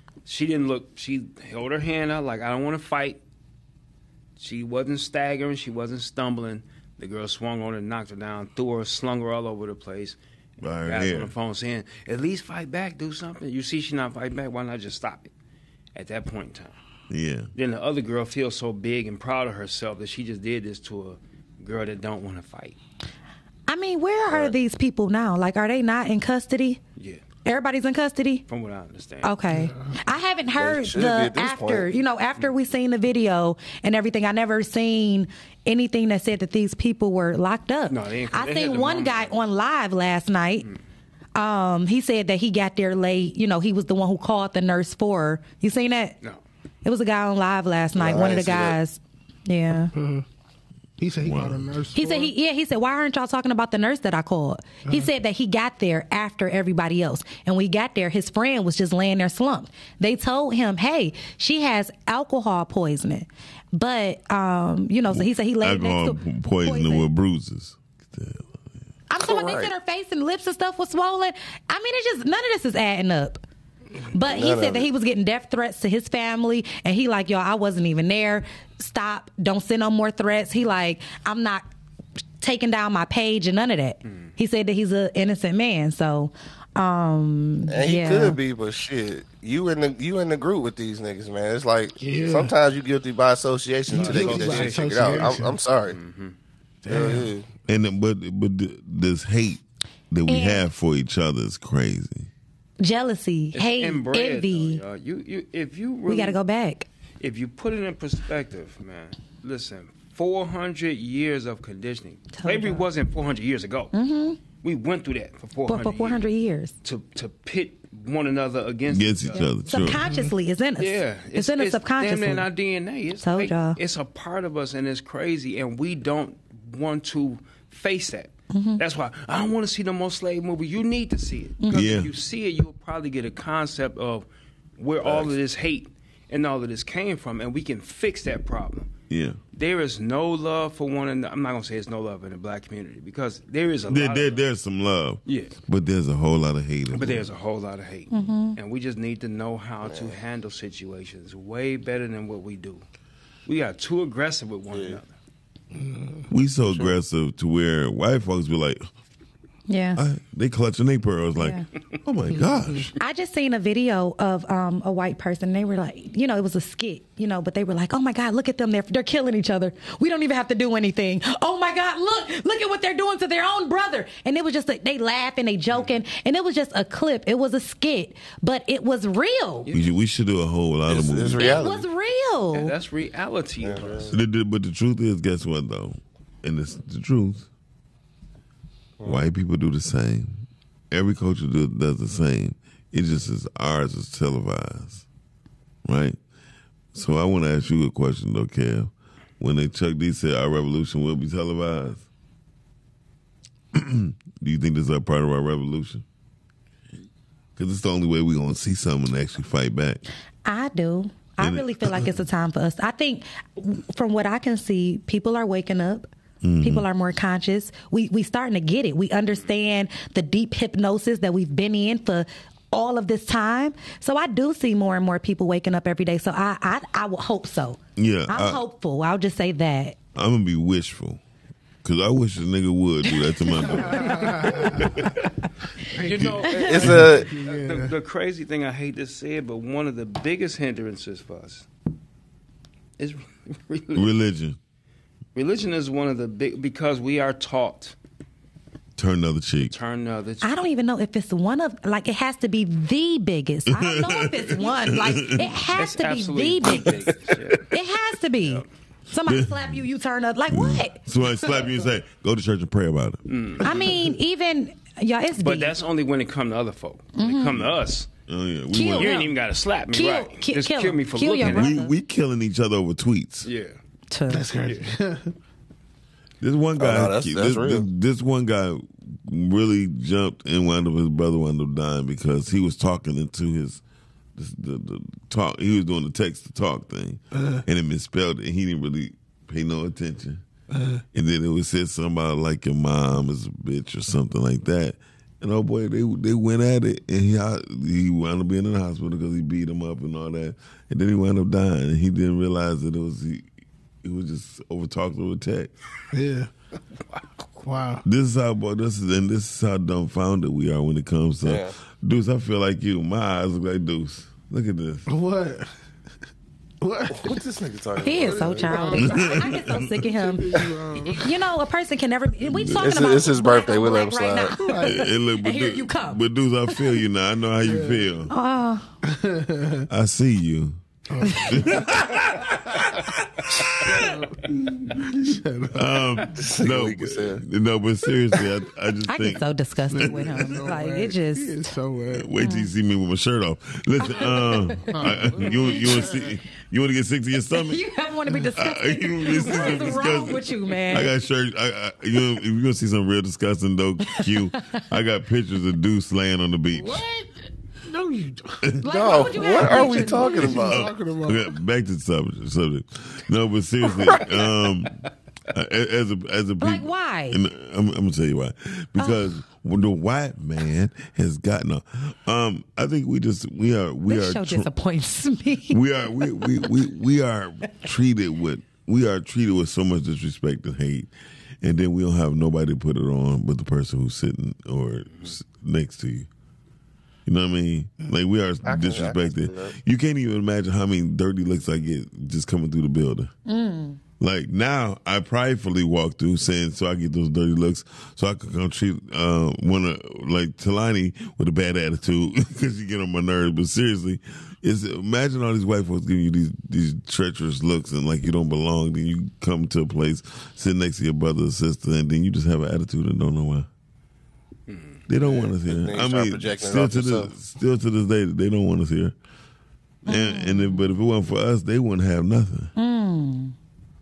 She didn't look. She held her hand out like I don't want to fight. She wasn't staggering. She wasn't stumbling. The girl swung on her, knocked her down, threw her, slung her all over the place. By her Guys on the hair. phone saying, "At least fight back, do something." You see, she not fighting back. Why not just stop it? At that point in time, Yeah. then the other girl feels so big and proud of herself that she just did this to a girl that don't want to fight. I mean, where are these people now? Like, are they not in custody? Yeah, Everybody's in custody. from what I understand. Okay, I haven't heard should the be at this after. point. You know, after we seen the video and everything, I never seen anything that said that these people were locked up. No, they ain't- I they had seen them one on- guy on live last night. Mm. Um, he said that he got there late. You know, he was the one who called the nurse for. Her. You seen that? No. It was a guy on live last night. I one of the ain't see that. guys. Yeah. He said he Wow. called a nurse. He said he yeah, he said, Why aren't y'all talking about the nurse that I called? He Uh-huh. said that he got there after everybody else. And when he got there, his friend was just laying there slumped. They told him, Hey, she has alcohol poisoning. But um, you know, so he said he laid Alcohol next to p- poisoning poison. with bruises. Get the hell out. I'm talking about they said Correct. her face and lips and stuff was swollen. I mean, it's just none of this is adding up. But he None said of that it. he was getting death threats to his family, and he like, y'all, I wasn't even there. Stop! Don't send no more threats. He like, I'm not taking down my page and none of that. He said that he's an innocent man, so um, And he yeah. could be, but shit, you in the you in the group with these niggas, man. It's like Yeah. sometimes you guilty by association until they get guilty that by shit figured out. I'm, association. I'm sorry. Hell yeah. And then- but but th- this hate that we And- have for each other is crazy. jealousy, It's hate, inbred, though, envy. y'all. you, you, if you really, we got to go back. If you put it in perspective, man, listen, 400 years of conditioning. Slavery y'all. wasn't 400 years ago. Mm-hmm. We went through that for 400, But for 400 years, To, to pit one another against Against each other. True. subconsciously it's in us. Yeah, it's, in us damn near subconsciously. in our DNA. It's, Told like- y'all. it's a part of us, and it's crazy, and we don't want to face that. Mm-hmm. That's why I don't want to see no more slave movie. You need to see it. Because Yeah. if you see it, you'll probably get a concept of where all of this hate and all of this came from, and we can fix that problem. Yeah. There is no love for one another. I'm not gonna say it's no love in the black community because there is a There, lot. there, of, there's some love. Yeah. But there's a whole lot of hate. in but it. there's a whole lot of hate, Mm-hmm. and we just need to know how to handle situations way better than what we do. We are too aggressive with one another. we so aggressive to where white folks be like, Yeah. I, they clutching their pearls like, oh my gosh. I just seen a video of um, a white person. They were like, you know, it was a skit, you know, but they were like, oh my God, look at them. They're, they're killing each other. We don't even have to do anything. Oh my God, look, look at what they're doing to their own brother. And it was just like, they laughing, they joking. And it was just a clip. It was a skit, but it was real. We, should- we should do a whole lot It's, of it's movies. It reality. was real. And that's reality. bro. The- the- But the truth is, guess what though? And it's the truth. White people do the same. Every culture do, does the same. It just is ours is televised, right? So I want to ask you a question though, Kev. When they Chuck D said our revolution will be televised, do you think this is a part of our revolution? Because it's the only way we're gonna see something and actually fight back. I do. I And it- really feel like it's a time for us. I think, from what I can see, people are waking up. Mm-hmm. People are more conscious. We we starting to get it. We understand the deep hypnosis that we've been in for all of this time. So I do see more and more people waking up every day. So I I, I would hope so. Yeah, I'm I- hopeful. I'll just say that. I'm gonna be wishful. Cause I wish a nigga would do that to my boy. You know, It's a The, the crazy thing I hate to say it, but one of the biggest hindrances for us is religion. Religion. Religion is one of the big because we are taught Turn the other cheek. turn the other. cheek. I don't even know if it's one of like it has to be the biggest. I don't know if it's one. Like it has That's to be absolutely the biggest. yeah. It has to be. Somebody slap you, you turn up. Like what? So I slap you and say, go to church and pray about it. I mean, even y'all, it's But deep. that's only when it come to other folk. When it come to us, Oh yeah. We, Mm-hmm. Kill you want- ain't even got to slap me. Kill- right? ki- Just kill kill, him. me for Kill your looking. at brother. you. we we killing each other over tweets. Yeah. Too. That's crazy. This one guy Oh, no, that's- this, that's real. this, this one guy really jumped and wound up his brother wound up dying because he was talking into his this, the, the talk he was doing the text to talk thing and it misspelled it and he didn't really pay no attention. and then it was said something about like your mom is a bitch or something like that. And oh boy, they they went at it, and he he wound up being in the hospital because he beat him up and all that. And then he wound up dying, and he didn't realize that it was he, it was just over talked over text. Yeah. Wow. This is how boy, this is and this is how dumbfounded we are when it comes to Yeah. Deuce. I feel like you. My eyes look like Deuce. Look at this. What? What? what's this nigga talking He is about? so childish. I get so sick of him. You know, a person can never. We talking It's- about it's his black birthday. We on let black him right now. Hey, hey, look, but here Deuce- you come. But Deuce, I feel you now. I know how you feel. Ah. I see you. um, no, nigga said. no, but seriously, I, I just I think. get so disgusted with him. Like it He just. is so mad. Wait till you see me with my shirt off. Listen, um, I- you you want to see you want to get sick to your stomach? You ever want to be I- you disgusted? really see some What's wrong disgusting- with you, Uh, I man? got shirt. I, I, you know, if you're gonna see some real disgusting though, Q. I got pictures of Deuce laying on the beach. No, you don't. Like, No, why would you what have are we pictures? talking Oh. about? Talking about. Okay, back to the subject. subject. No, but seriously, um, a- as a as a Like, peop- why? Oh. And uh, I'm, I'm gonna tell you why. Because when the white man has gotten. A, um, I think we just we are we This are show tr- disappoints me. we are we, we, we, we are treated with we are treated with so much disrespect and hate, and then we don't have nobody to put it on but the person who's sitting or s- next to you. You know what I mean? Like we are can- I can see disrespected. that. You can't even imagine how many dirty looks I get just coming through the building. Like now, I pridefully walk through saying so I get those dirty looks, so I can come treat uh, one of like Talani with a bad attitude because you get on my nerves. But seriously, is imagine all these white folks giving you these these treacherous looks and like you don't belong. Then you come to a place, sit next to your brother or sister, and then you just have an attitude and don't know why. They don't want us here. Then you I Hmm. start mean, projecting it still off to yourself. this, still to this day, they don't want us here. And, and if, but if it wasn't for us, they wouldn't have nothing.